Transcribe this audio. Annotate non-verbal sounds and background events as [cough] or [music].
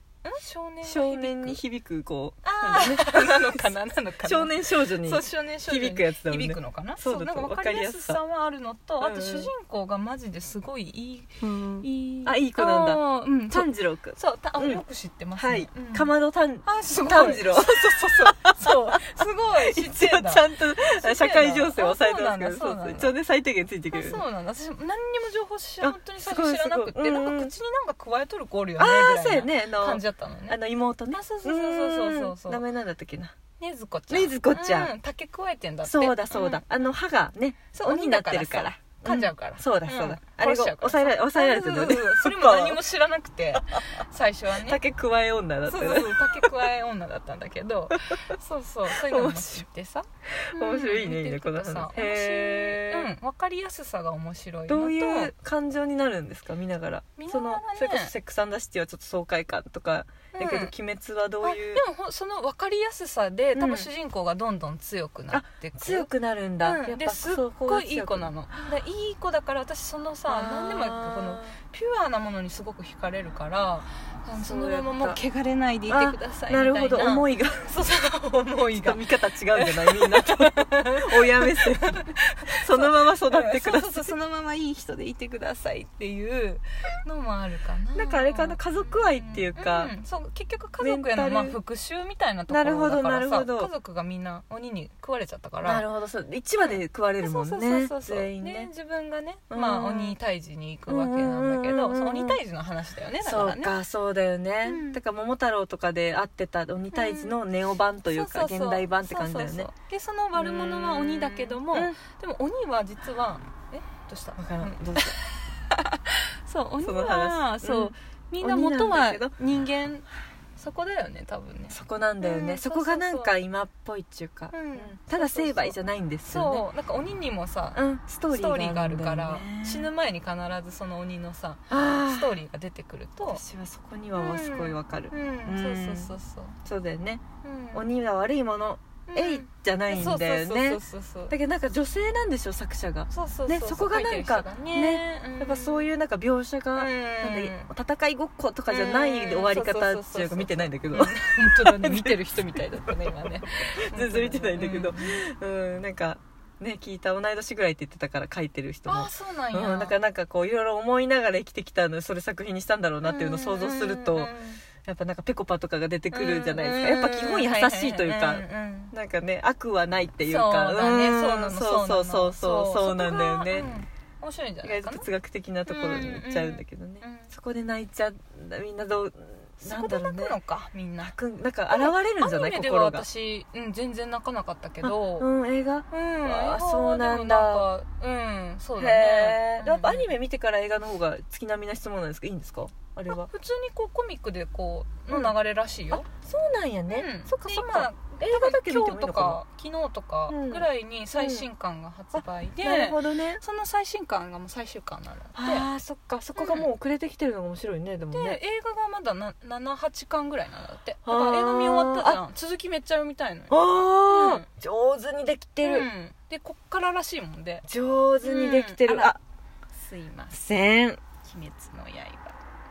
少年が響く少年に響くこうああ [laughs] なのかななのかな少年少女にそう少年少女に響くやつだもんね響くのかなそうそうだなんとか分かりやすさはあるのとわあかとりやすさ主人公がマジですごいいいうんいいあいい子なんだだうんそう炭治郎くんそうたあうんよく知ってますねはいうんかまど炭あすごい炭治郎そうそうそうそうそうすごい知一って応んだちゃんとな社会情勢を抑えてますけあどそうそなだそうんそううなんだ一応ね最低限ついてくあれるそうなんだ私何にも情報知あ本当に最初すご知いらなくってすごいなうんんか口になんか加えとる子おるよあねあぐそうらやいなねあの感じだったのあねの妹ねあそうそうそうそうそうそう名前なんだったっけなねずこちゃんねずこちゃんう竹加えてんだってそうだそうだ、あの歯がねそう鬼になってる鬼だかかららさ噛んじゃうからそうだそうだ、うんあれ殺しちゃがうから抑えられ抑えられてるのねそうそうそ [laughs] うそれも何も知らなくて最初はね竹加え女だそっうたそうねそう竹加え女だったんだけどそうそうそういうのも知ってさ面白いねうんいいねこの話見てへてさ面白いーうん分かりやすさが面白いのとどういう感情になるんですか見ながら見なそがらのねそれこそ「セックスダシティ」はちょっと爽快感とか、だけどうん「鬼滅」はどういうあでもほんその分かりやすさで多う分ん主人公がどんどん強くなってく強くなるんだ、うんやっでぱすっそうこうごいいい子なののだからいい子だから私そのさ何でもこのピュアなものにすごく惹かれるからあのそのままもう汚れないでいてくださいみたないなるほど思いいがそうそう思いが [laughs] 見方違うんじゃないみんなと親目線そのまま育ってくだそうそさうそうそのままいい人でいてくださいっていうのもあるかないなんかあれかな家族愛っていうか、んそう結局家族への、メンまタあ、ル復讐みたいなところだからさなるほどなるほど家族がみんな鬼に食われちゃったからなるほどそう一話で食われるそもうんそうそうねそうそう全員ねね自分がね、うんまあ鬼退治に行くわけなんだけうんうんうどんうんその鬼退治の話だよねだかそらうねかそうだよね、うんだから「桃太郎」とかで会ってた鬼退治のネオ版というそかそそ現代版って感じだよねそうそうそうでその悪者は鬼だけども、うんでも鬼は実はえどうしたわからうんんどうしたそう鬼その話はうんそう、みんな鬼なん元はだけど人間そこだよね多分ね [laughs] そこなんだよね、うんそこがなんか今っぽいっていうか、うんただ成敗じゃないんですよねそうなんか鬼にもさ、うん、ストースリトーリーーががああるるかからら、死ぬ前に必ずその鬼のさあスートーリーが出てくると私はそこにはすごいわかる、うん、うんそうそうそうそう、そうだよね、うん、鬼は悪いもうの、んえいじゃないんだよねそうそうそうだけどなんか女性なんでしょ作者が、そうそうそうそうねそこがなんかねやっぱそういいうなんか描写うが、なんんか戦いごっことかじゃない終わり方っていうか見てないんだけど、本当だね見てる人みたいだったね今ね [laughs] 全然見てないんだけどううん、なんかね聞いた同い年ぐらいって言ってたから書いてる人あもあそうなんや、うん、だからなんかこういろいろ思いながら生きてきたのそれ作品にしたんだろうなっていうのを想像すると、うんうんやっぱなんかペコパとかが出てくうるんじゃないですか、やっぱ基本優しいというか、んんなんかね悪はないっていうかそうだねんそうなのそうそうそうそうそうなんだよね、そこがうん面白いんじゃ意ない外かとな哲学的なところに行っちゃうんだけどね、うんうんうんそこで泣いちゃうみんなどうそなんこだでろう泣ねくのかみんな泣くなんか現れるんじゃなアいニメでは心が私、うん、全然泣かなかったけあどうん映画うん、わあ映画はそうなんだでもなんかうんそうだへねえやっぱアニメメ見てから映画の方が月並みな質問なんですかいいんですかあれは普通にこうコミックでこうの流れらしいよ、そうなんやうんそっかでそっか今映画だけ見今て日もいいとのかか昨日とかうんぐらいに最新刊が発売で、ななるほどねその最新刊がもう最終巻になるのあーそっかそこがもう遅れてきてるのが面白いねでもで、ねで映画がまだな78巻ぐらいなんだってだあかーら映画見終わったじゃん続きめっちゃ読みたいのよああ、うん上手にできてる、うんでこっかららしいもんで上手にできてる、うんあすいませんせん「鬼滅の刃」